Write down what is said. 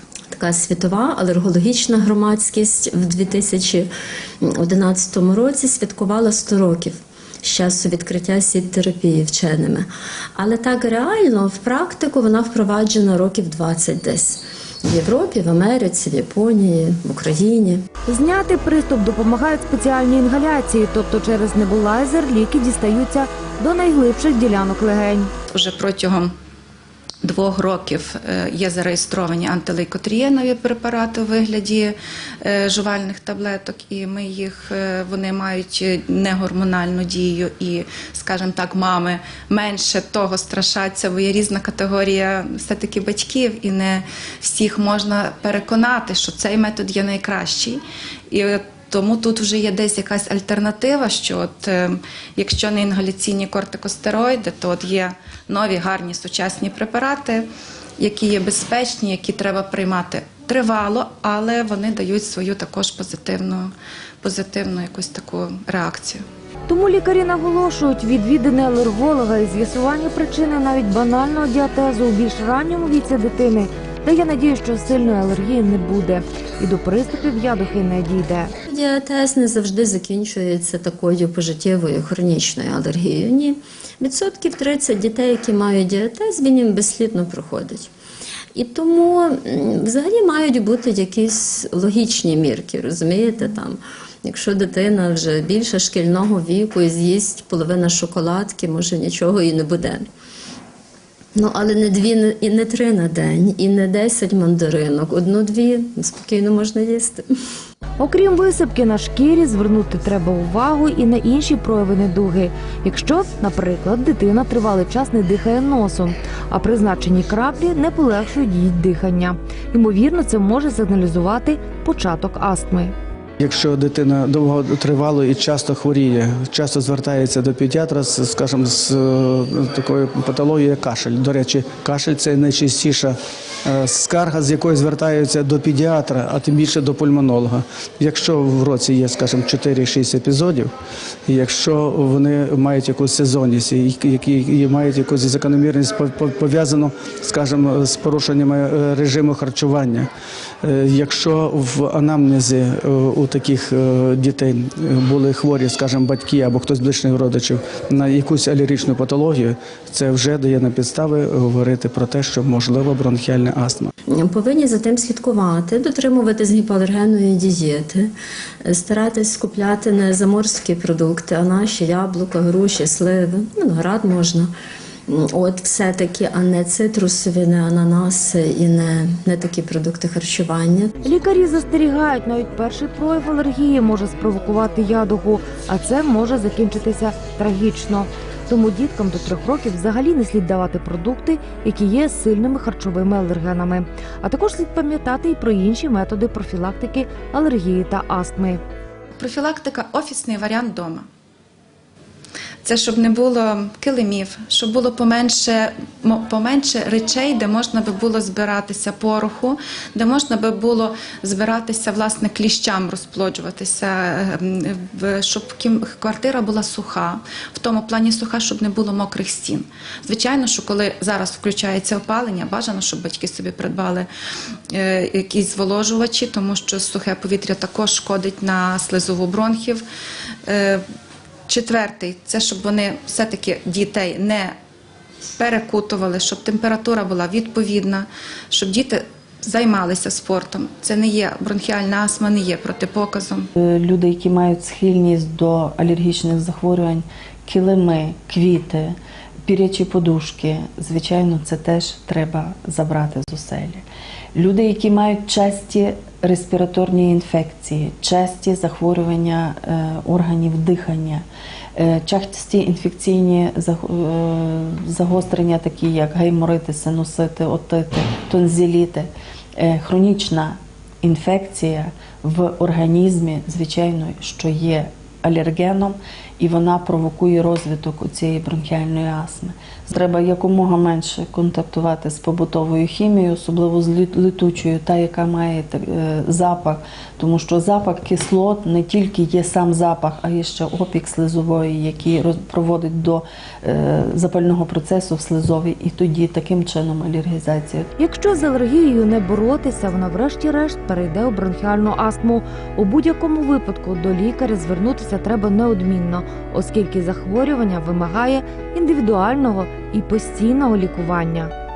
така світова алергологічна громадськість в 2011 році святкувала 100 років з часу відкриття сіт-терапії вченими. Але так реально в практику вона впроваджена років 20 десь. В Європі, в Америці, в Японії, в Україні. Зняти приступ допомагають спеціальні інгаляції, тобто через небулайзер ліки дістаються до найглибших ділянок легень. Уже протягом двох років е, є зареєстровані антилейкотрієнові препарати у вигляді е, жувальних таблеток, і ми їх е, вони мають негормональну дію, і, скажімо так, мами менше того страшаться, бо є різна категорія все-таки батьків, і не всіх можна переконати, що цей метод є найкращий. І тому тут вже є десь якась альтернатива, що от, е, якщо не інгаляційні кортикостероїди, то от є нові гарні сучасні препарати, які є безпечні, які треба приймати тривало, але вони дають свою також позитивну, позитивну якусь таку реакцію. Тому лікарі наголошують, відвідини алерголога і з'ясування причини навіть банального діатезу у більш ранньому віці дитини дає надію, що сильної алергії не буде і до приступів ядухи не дійде. Діатез не завжди закінчується такою пожиттєвою хронічною алергією. Ні. Відсотків 30 дітей, які мають діатез, він їм безслідно проходить. І тому взагалі мають бути якісь логічні мірки, розумієте? Там, якщо дитина вже більше шкільного віку і з'їсть половина шоколадки, може нічого і не буде. Ну, але не дві і не три на день, і не десять мандаринок. Одну-дві спокійно можна їсти. Окрім висипки на шкірі, звернути треба увагу і на інші прояви недуги. Якщо, наприклад, дитина тривалий час не дихає носом, а призначені краплі не полегшують їй дихання. Ймовірно, це може сигналізувати початок астми. Якщо дитина довго тривало і часто хворіє, часто звертається до педіатра, скажімо, з е, такою патологією кашель. До речі, кашель це найчастіша е, скарга, з якою звертаються до педіатра, а тим більше до пульмонолога. Якщо в році є, скажімо, 4-6 епізодів, якщо вони мають якусь сезонність, які мають якусь закономірність пов- пов- пов'язану, скажімо, з порушеннями е, режиму харчування. Якщо в анамнезі у таких е, дітей е, були хворі, скажімо, батьки або хтось з ближніх родичів на якусь алергічну патологію, це вже дає на підстави говорити про те, що можливо бронхіальна астма. Повинні за тим слідкувати, дотримуватись гіпоалергенної дієти, е, старатись скупляти не заморські продукти, а наші яблука, груші, сливи, виноград можна. От все-таки, а не цитрусові, не ананаси і не, не такі продукти харчування. Лікарі застерігають, навіть перший прояв алергії може спровокувати ядугу, а це може закінчитися трагічно. Тому діткам до трьох років взагалі не слід давати продукти, які є сильними харчовими алергенами. А також слід пам'ятати і про інші методи профілактики алергії та астми. Профілактика офісний варіант вдома. Це щоб не було килимів, щоб було поменше, поменше речей, де можна би було збиратися пороху, де можна би було збиратися власне кліщам, розплоджуватися, ем, щоб квартира була суха, в тому плані суха, щоб не було мокрих стін. Звичайно, що коли зараз включається опалення, бажано, щоб батьки собі придбали е, якісь зволожувачі, тому що сухе повітря також шкодить на слизову бронхів. Четвертий це щоб вони все-таки дітей не перекутували, щоб температура була відповідна, щоб діти займалися спортом. Це не є бронхіальна астма, не є протипоказом. Е, Люди, які мають схильність до алергічних захворювань, килими, квіти, пірячі подушки, звичайно, це теж треба забрати з оселі. Люди, які мають часті респіраторні інфекції, часті захворювання е, органів дихання, е, часті інфекційні е, загострення, такі як гайморити, синусити, отити, тонзиліти, е, хронічна інфекція в організмі, звичайно, що є алергеном, і вона провокує розвиток цієї бронхіальної астми. Треба якомога менше контактувати з побутовою хімією, особливо з летучою, та яка має е, запах, тому що запах кислот не тільки є сам запах, а є ще опік слизової, який проводить до е, запального процесу в слизовій, і тоді таким чином алергізація. Якщо з алергією не боротися, вона врешті-решт перейде у бронхіальну астму. У будь-якому випадку до лікаря звернутися треба неодмінно, оскільки захворювання вимагає індивідуального і постійного лікування.